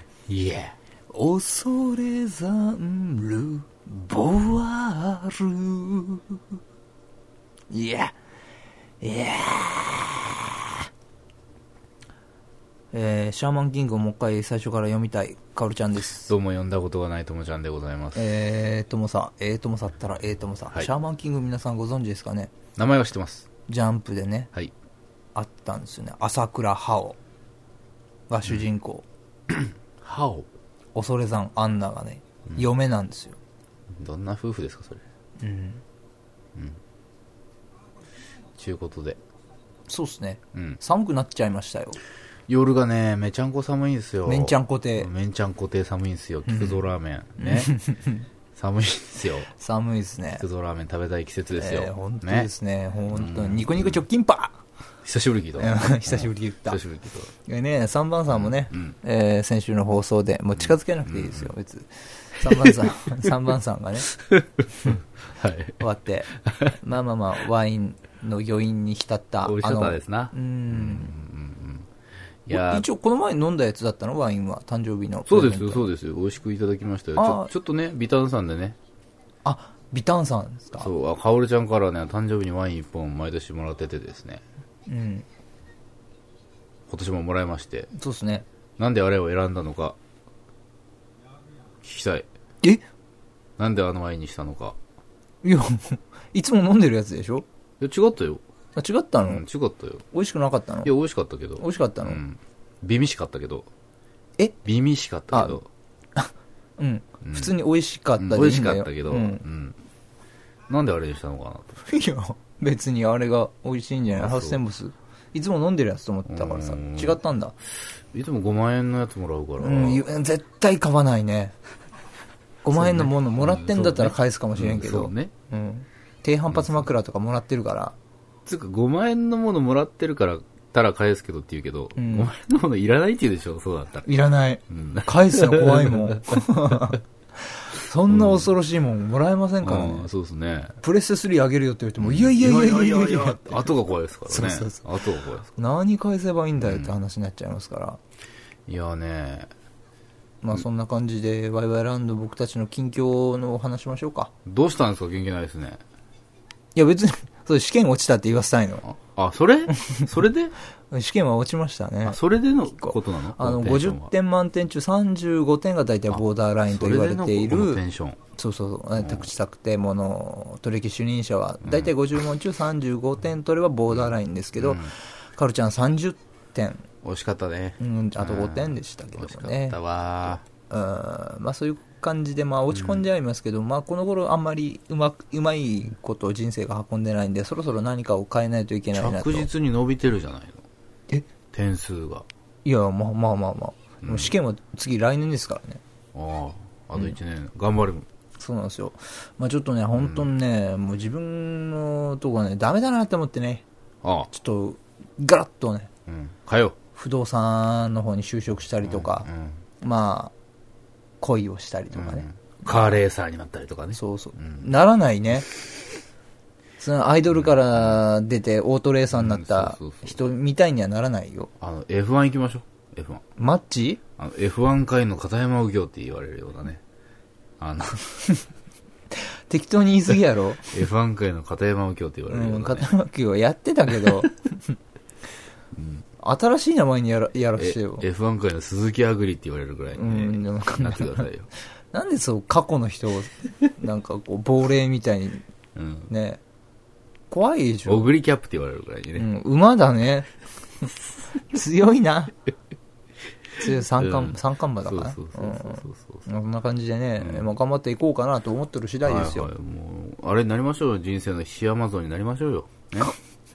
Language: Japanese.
いえ。恐れざんるボワールいやいやえー、シャーマンキングをもう一回最初から読みたいカオルちゃんですどうも読んだことがないともちゃんでございます。えーともさんえーともさったらえーともさん、はいシャーマンキング皆さんご存知ですかね名前は知ってます。ジャンプでねはい。あったんですよね朝倉覇王が主人公、ハオ。恐れ山アンナがね、嫁なんですよどんな夫婦ですか、それ。うんちゅうことで。そうっすねうん。寒くなっちゃいましたよ夜がね、めちゃんこ寒いんですよ。めんちゃんこてめんちゃんこて寒いんですよ。菊蔵ラーメン。 ね。寒いんですよ。寒いですね菊蔵ラーメン食べたい季節ですよ。えー本当ですね本当にニコニコ直近パ久しぶりに聞いた。ー 久しぶりに言った久しぶりに聞いた。えーね3番さんもね、うんえー先週の放送でもう近づけなくていいですよ、別に3番さん 三番さんがねはい。終わってまあまあまあワインの余韻に浸った 美味しあかっのたですな。ううんんうんうん。いやー一応この前飲んだやつだったのワインは誕生日のそうですよ、うそうですよ。美味しくいただきましたよ。ちあょーちょっとね、ビタンさんでね、あビタンさんですかそう、あ、かおるちゃんからね、誕生日にワイン一本毎年もらっててですね、うん今年ももらいまして、そうですねなんであれを選んだのか、聞きたい。えいなんであのワインにしたのか。や いつも飲んでるやつでしょいや、違ったよ。あ違ったうの、ん、違ったよ。美味しくなかったのいや、美味しかったけど。美味しかったの、うん。美味しかったけど。え美味しかったけど。うんうん普通に美味しかっうんた美でい味いしんだかよったけど、ううん、 ん。なんであれにしたのかなと。いや別にあれが美味しいんじゃないあハそうウステンボスいつも飲んでるやつと思ってたからさうん違ったんだいつも5万円のやつもらうから。うんい絶対買わないね5万円のものもらってんだったら返すかもしれんけうどそうね。うん低反発枕とかもらってるからつうか5万円のものもらってるから、たら返すけどって言うけど、うん5万円のものいらないって言うでしょ、そうだったら。いらないうん。返すの怖いもん そんな恐ろしいもんもらえませんからあねあそうですね。プレステ3あげるよって言ってもいやいやいやいやいやいや後が怖いですからね。そうそうそ後が怖いですか何返せばいいんだよって話になっちゃいますから、ら。いやね、まあそんな感じで、ワイワイランド僕たちの近況のお話しましょうか。どうしたんですか元気ないですね。いや別に、 そう、試験落ちたって言わせたいの。あ、あ それそれで試験は落ちましたねあ、。それでのことなのあの、こテンション50は点満点中35点が大体ボーダーラインと言われていそれでのこのテる、ンション。そうそうそう、私作定もの、取引主任者は、大体50問中35点取ればボーダーラインですけど、カルちゃん30点、惜しかったね。うん、あと5点でしたけど惜しかもっねた。わうんまあそういう感じで、まあ落ち込んじゃいますけど、まあこの頃あんまりうまく、うまいことを人生が運んでないんで、そろそろ何かを変えないといけないなと。着実に伸びてるじゃないの。え点数が。いや、まあまあまあまあ。でも試験は次来年ですからね。ああ、あと1年、頑張る。そうなんですよ。まあちょっとね、本当にね、もう自分のとこがね、ダメだなって思ってね、ああ、ちょっと、ガラッとね、うん。かよ。不動産の方に就職したりとかう、ん。まあ、恋をしたりとかね。カーレーサーになったりとかね。そうそう。うんならないね。そのアイドルから出てオートレーサーになったうんそうそう人みたいにはならないよ。あの、F1 行きましょう。F1。マッチあの、F1 界の片山右京って言われるようなね。あの、適当に言い過ぎやろ。 F1 界の片山右京って言われるよう、うんな、ね肩巻きをやってたけど。新しい名前にやらやらしてよ。え F1 界の鈴木アグリって言われるぐらいに、うんでもなってくださいよ。なんでそう過去の人を、なんかこう、亡霊みたいにうん。ね、怖いでしオょ。グリキャップって言われるぐらいにうね。ん、馬だね。強いな。強い三う冠、ん三冠馬だそうから。そうそううんそうそうそう。そんな感じでね、まあ、頑張っていこうかなと思ってる次第ですよ。はいはい、もう、あれになりましょうよ。人生のヒアマゾンになりましょうよ。ね。